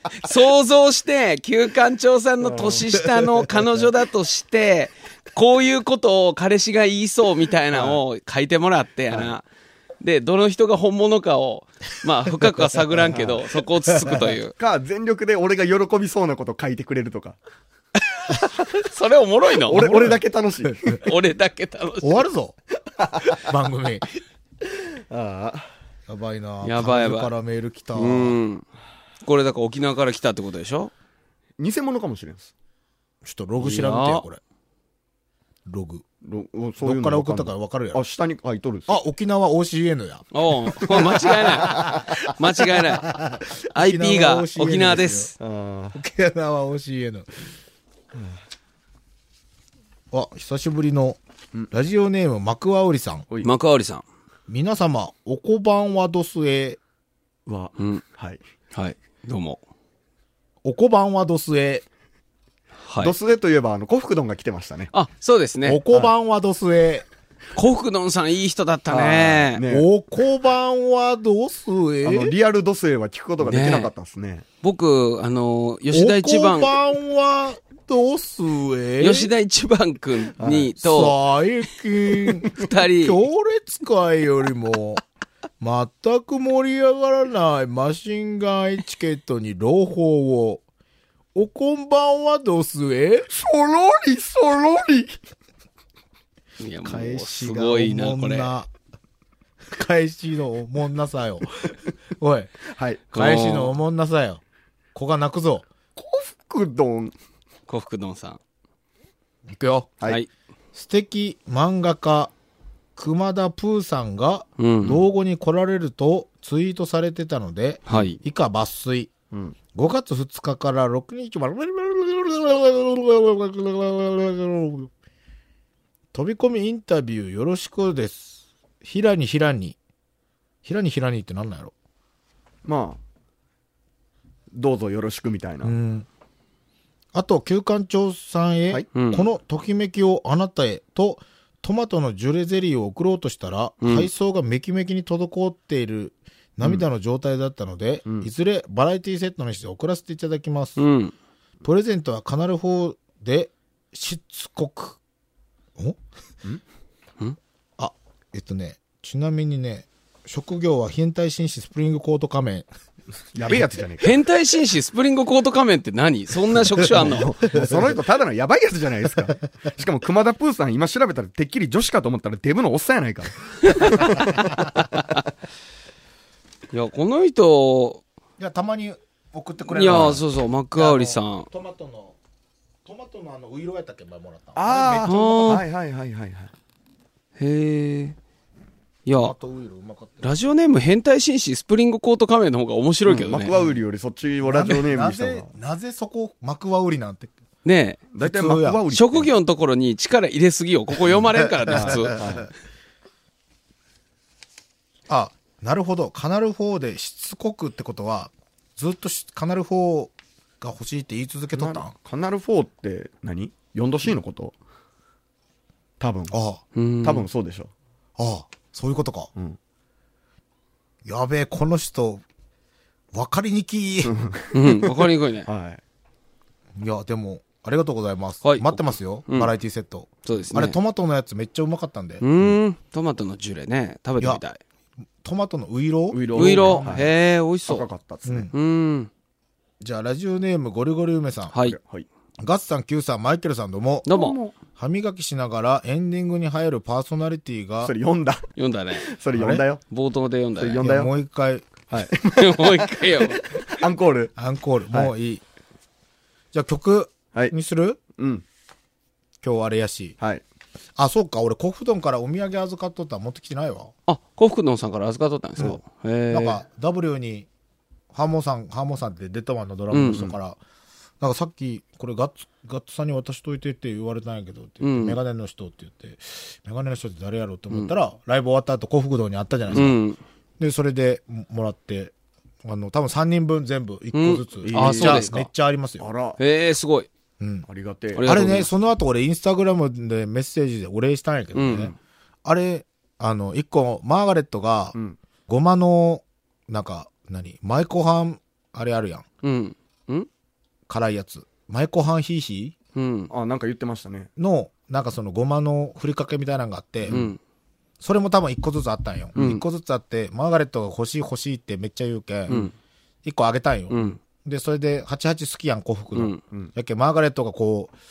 想像して、旧館長さんの年下の彼女だとして、こういうことを彼氏が言いそうみたいなのを書いてもらってやな。で、どの人が本物かを、まあ、深くは探らんけど、そこをつつくという。か、全力で俺が喜びそうなこと書いてくれるとか。それおもろいの俺、俺だけ楽 しい。俺だけ楽し終わるぞ番組。ああ、やばいなやばいや彼ばい女からメール来た。い。うん。これだから沖縄から来たってことでしょ偽物かもしれんっす。ちょっとログ調べていやよ、これ。ログ。どそういどうっのから送ったからわかるやろあ、。下に書いとるっす。あ、沖縄 OCN や。おうこれ間違いない。間違い ない。IP が沖縄です。あー沖縄 OCN。あ、久しぶりの、ラジオネーム、マクワウリさん。おい幕張さん。皆様、おこばんはどすえ。は、うん。はい。はい。どうも。おこばんはどすえ。はドい。スエといえば、あの、コフクドンが来てましたね。あ、そうですおね。こばんはどすえ。コフドンさんいい人だったあねー。ねおこばんはどすえ。あの、リアルドスエは聞くことができなかったんですね。僕、あの、吉田一お番こ、ばんはどすえ。吉田一番くんに、と、最 近、二人、強烈会よりも、全く盛り上がらないマシンガンエチケットに朗報を。おこんばんはどすえそろりそろりいや、もう、すごいな、これ。返しのおもんなさ よ。おい、はい。返しのおもんなさよ。子が泣くぞ。コフクドン。コフドンさん。いくよ。はいはい。素敵漫画家、熊田プーさんが、うん道後に来られるとツイートされてたので、はい。以下抜粋。うん。 5月2日から6日まで飛び込みインタビューよろしくです。ひらにひらに。ひらにひらにってなんなんやろまあ、どうぞよろしくみたいな。うん。あと、旧館長さんへ、はいうんこのときめきをあなたへと、トマトのジュレゼリーを送ろうとしたら、うん配送がめきめきに滞っている涙の状態だったので、いずれバラエティセットにして送らせていただきます。うん。プレゼントはカナル4でしつこく。おんあ、えっとね、ちなみにね、職業は変態紳士スプリングコート仮面。やべえやつじゃねえか。変態紳士スプリングコート仮面って何そんな職種あんのもうその人ただのやばいやつじゃないですか。しかも熊田プーさん今調べたらてっきり女子かと思ったらデブのおっさんやないか。いや、この人、いや、たまに送ってくれいるや、そうそう、マックアウリさあのん。トマトの、トマトのあの、ういろうやったっけ前もらったの。ああーはいはいはいはい。へえ。いや、トウイルうまかったラジオネーム変態紳士スプリングコート仮面の方が面白いけどマね。クワウリよりそっちをラジオネームにしたなのぜが、なぜそこ、マクワウリなんて。ねえ。大体マクワウリって職業のところに力入れすぎよ。ここ読まれんから ね、普通。あ、なるほど。カナル4でしつこくってことは、ずっとしカナル4が欲しいって言い続けとったんあカナル4って何 ?4 度 C のこと多分。あ、うん多分そうでしょ。ああ、そういうことか。んやべえ、この人、わかりに きい。いうん、わかりにくいね。はい。や、でも、ありがとうございます。はい待ってますよ、うんバラエティセット。そうですね。あれ、トマトのやつめっちゃうまかったんでう、ーん、トマトのジュレね。食べてみたい。トマトのウイローウイロウイロ、はいへえ、美味しそう。高うかったですね。ーん。じゃあ、ラジオネームゴリゴリ梅さん。はい。はい。ガッツさん、キューさん、マイケルさんどうも。どうも。歯磨きしながらエンディングに入るパーソナリティがそ、れ読んだ。読んだね。それ読んだよ。冒頭で読んだそれね読。んだいやもよ。う一回、 もう一回よ。アンコール。アンコール、もういい。じゃあ、曲はい。にするうん。今日あれやし。はい。あ、そうか、俺、コフドンからお土産預かっとったら持ってきてないわ。あ、幸福のさんから預かっとったんですか。へえ。なんか W にハーモンさんハーモンさんってデッドマンのドラムの人から、なんかさっきこれガッツガッツさんに渡しといてって言われたんやけどって言って、うんメガネの人って言ってメガネの人って誰やろうと思ったら、ライブ終わった後幸福堂にあったじゃないでうすか、ん。でそれでももらってあの多分3人分全部1個ずつ、うんめっあちそうゃですかめっちゃありますあよら、へえ、すごい。うんありがてえあ。りがあとうれございね、ますその後俺インスタグラムでメッセージでお礼したんやけどね。うんあれ、あの、一個、マーガレットが、うんごまの、なんか、何舞妓はん、あれあるやん。うん。うん辛いやつ。舞妓はんヒーヒうん。あ、なんか言ってましたね。ーの、なんかそのごまのふりかけみたいなのがあって、うん。それも多分一個ずつあったんよ。一、うん個ずつあって、マーガレットが欲しい欲しいってめっちゃ言うけうんん、一、個あげたんよ。うん。で、それで、88好きやん、幸福うの。ん。やっけマーガレットがこう、